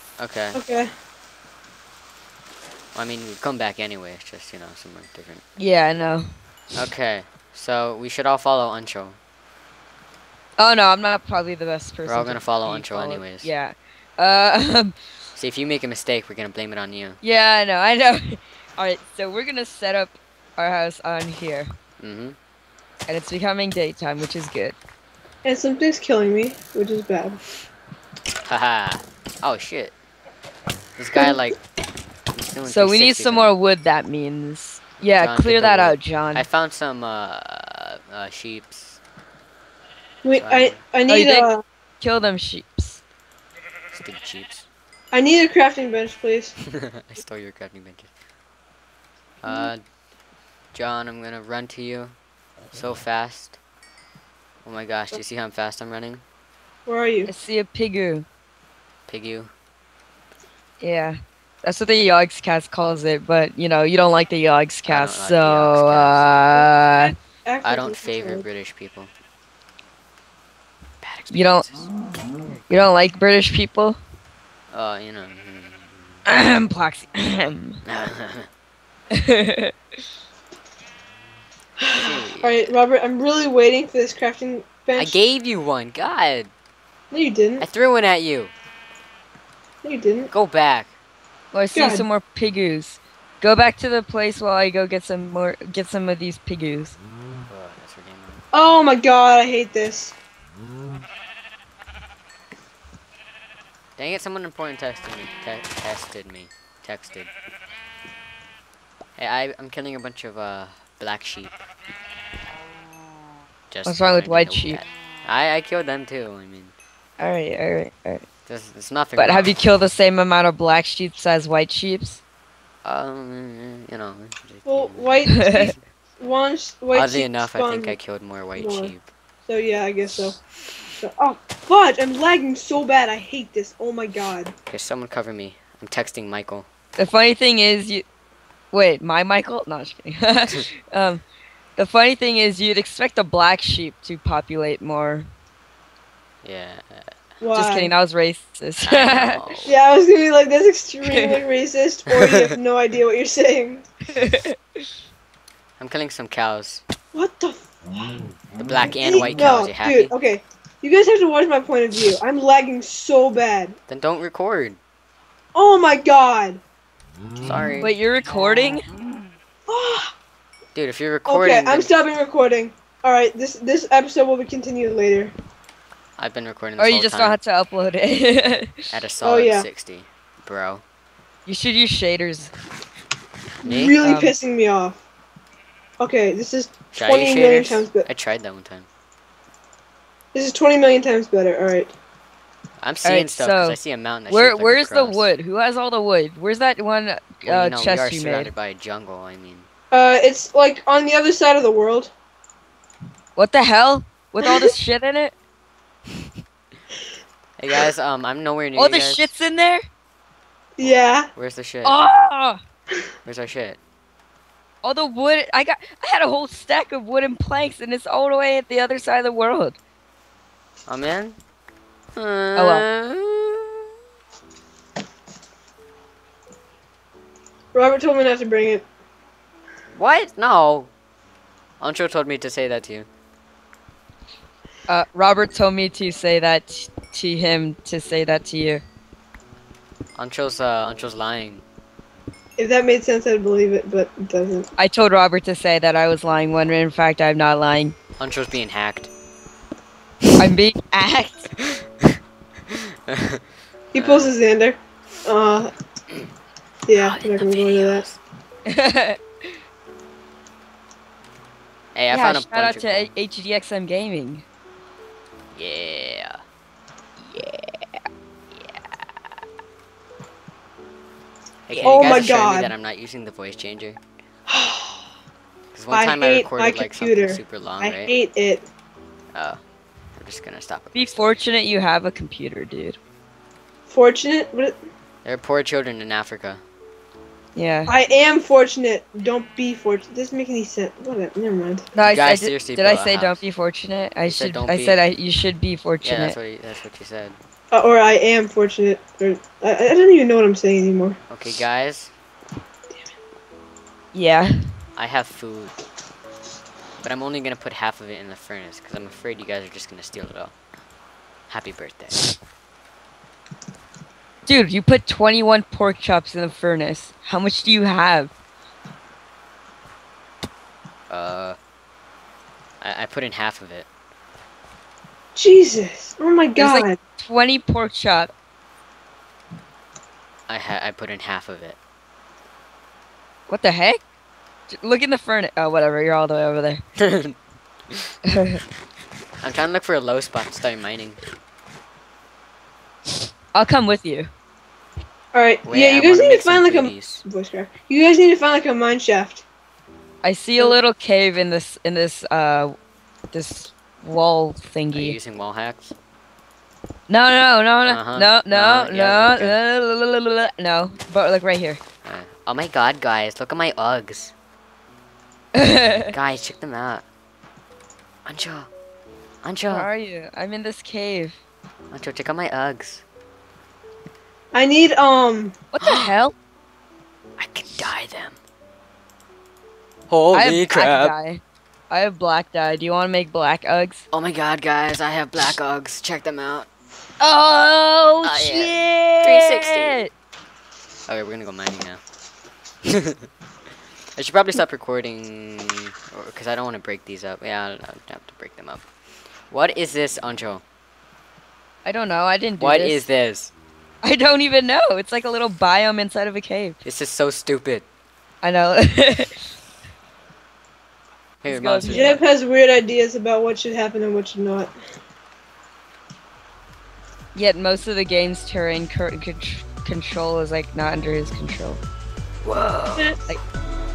okay. Okay. I mean, we come back anyway. It's just you know somewhere different. Yeah. I know. Okay. So we should all follow Uncho. Oh no, I'm not probably the best person. We're all to gonna follow be Uncho followed. anyways. Yeah. Uh. See, if you make a mistake, we're gonna blame it on you. yeah. I know. I know. All right. So we're gonna set up our house on here, Mm-hmm. and it's becoming daytime, which is good. And something's killing me, which is bad. Haha. Oh shit. This guy like. He's doing So we need some more wood. That means. Yeah. John, clear that out, John. I found some uh, uh sheeps. Wait, I I need did? a Kill them sheeps. Stupid sheeps. I need a crafting bench, please. I stole your crafting bench. Uh, John, I'm gonna run to you so fast. Oh my gosh, do you see how fast I'm running? Where are you? I see a pigu. Pig you. Yeah. That's what the Yogscast calls it, but you know, you don't like the Yogscast, like so the uh I don't favor. British people. Bad You don't- you don't like British people? Oh, you know. Ploxy. Shit. Alright, Robert, I'm really waiting for this crafting bench. I gave you one. God, no, you didn't. I threw one at you. No, you didn't. Go back. Oh, I see God. some more pigus. Go back to the place while I go get some more get some of these pigus. Oh, that's her name. Oh my god, I hate this. Dang it! Someone important texted me. Te- tested me. Texted. Hey, I, I'm killing a bunch of uh black sheep. Just What's wrong with white sheep? that. I I killed them too. I mean, Alright, alright, alright. There's, there's nothing. But wrong. have you killed the same amount of black sheep as white sheeps? Um, you know. Well, white sheep, one sh- white Oddly sheep enough, I think I killed more white more. sheep. So yeah, I guess so. so. Oh, fudge! I'm lagging so bad. I hate this. Oh my god. Okay, someone cover me. I'm texting Michael. The funny thing is, you wait, my Michael? No, just kidding. um, the funny thing is, you'd expect a black sheep to populate more. Yeah. Why? Just kidding, that was racist. I. Yeah, I was gonna be like, that's extremely racist, or you have no idea what you're saying. I'm killing some cows. What the? F- The black and white no, cows. You happy? dude. Okay, you guys have to watch my point of view. I'm lagging so bad. Then don't record. Oh my god. Sorry. wait, you're recording? Ah. Dude, if you're recording, okay, I'm then stopping recording. All right, this this episode will be continued later. I've been recording this Or you whole just time don't have to upload it? at a solid yeah. 60, bro. you should use shaders. Me? Really Um, pissing me off. Okay, this is Should 20 million shaders? times better. I tried that one time. This is 20 million times better. All right. I'm seeing Alright, stuff because so, I see a mountain. That Where shaped like a where's the wood? Who has all the wood? Where's that one uh, Well, you know, we are you surrounded made? by a jungle. I mean, Uh, it's like on the other side of the world. What the hell? With all this shit in it? Hey guys, um, I'm nowhere near All the guys. shit's in there? Yeah. Where's the shit? Oh! Where's our shit? All the wood. I got. I had a whole stack of wooden planks, and it's all the way at the other side of the world. Oh man. Oh, well. Robert told me not to bring it. What? No. Ancho told me to say that to you. Uh, Robert told me to say that to him to say that to you. Ancho's uh, Ancho's lying. If that made sense, I'd believe it, but it doesn't. I told Robert to say that I was lying when in fact I'm not lying. Ancho's being hacked. I'm being act. He pulls his Xander. Uh, yeah, I'm not gonna go into that. Hey, I yeah, found a shout out bunch to of A- HDXM Gaming. Yeah. Yeah. Okay, oh you guys my god! that I'm not using the voice changer. Because one I time I recorded like computer. super long, I right? Hate it. Oh, I'm just gonna stop. It Be fortunate you have a computer, dude. Fortunate? There are poor children in Africa. Yeah. I am fortunate. Don't be fortunate. Doesn't make any sense. Whatever. Never mind. No, I, guys I did, did I say house. don't be fortunate? I You said should. don't I be- said I. You should be Yeah, fortunate. that's what he, that's what you said. Uh, or I am fortunate. Or I, I don't even know what I'm saying anymore. Okay, guys, Yeah. I have food, but I'm only gonna put half of it in the furnace because I'm afraid you guys are just gonna steal it all. Happy birthday. Dude, you put 21 pork chops in the furnace. How much do you have? Uh, I, I put in half of it. Jesus. Oh my There's, like- god. 20 pork chop. I ha- I put in half of it. What the heck? Look in the furnace. Oh, whatever. You're all the way over there. I'm trying to look for a low spot to start mining. I'll come with you. Alright. Wait, yeah, I you guys need to find some like a goodies. voice crack. You guys need to find like a mine shaft. I see a little cave in this in this uh this wall Are you thingy. using wall hacks? No, no, no, no, Uh-huh. no, no, Uh, no, yeah, no, no, no, no, no. But like right here. Uh, oh my god, guys, look at my Uggs. Guys, check them out. Ancho. Where Ancho. are you? I'm in this cave. Ancho, check out my Uggs. I need um What the hell? I can dye them. I Holy have black crap. dye. I have black dye. Do you want to make black Uggs? Oh my god, guys, I have black Uggs. Check them out. Oh, Oh, shit! 360. Okay, we're gonna go mining now. I should probably stop recording, because I don't want to break these up. Yeah, I'll, I'll have to break them up. What is this, Ancho? I don't know. I didn't do What this. is this? I don't even know. It's like a little biome inside of a cave. This is so stupid. I know. Here, Let's go monster. to- Jeff has weird ideas about what should happen and what should not. Yet most of the game's terrain cur- con- control is like not under his control. Whoa. Like-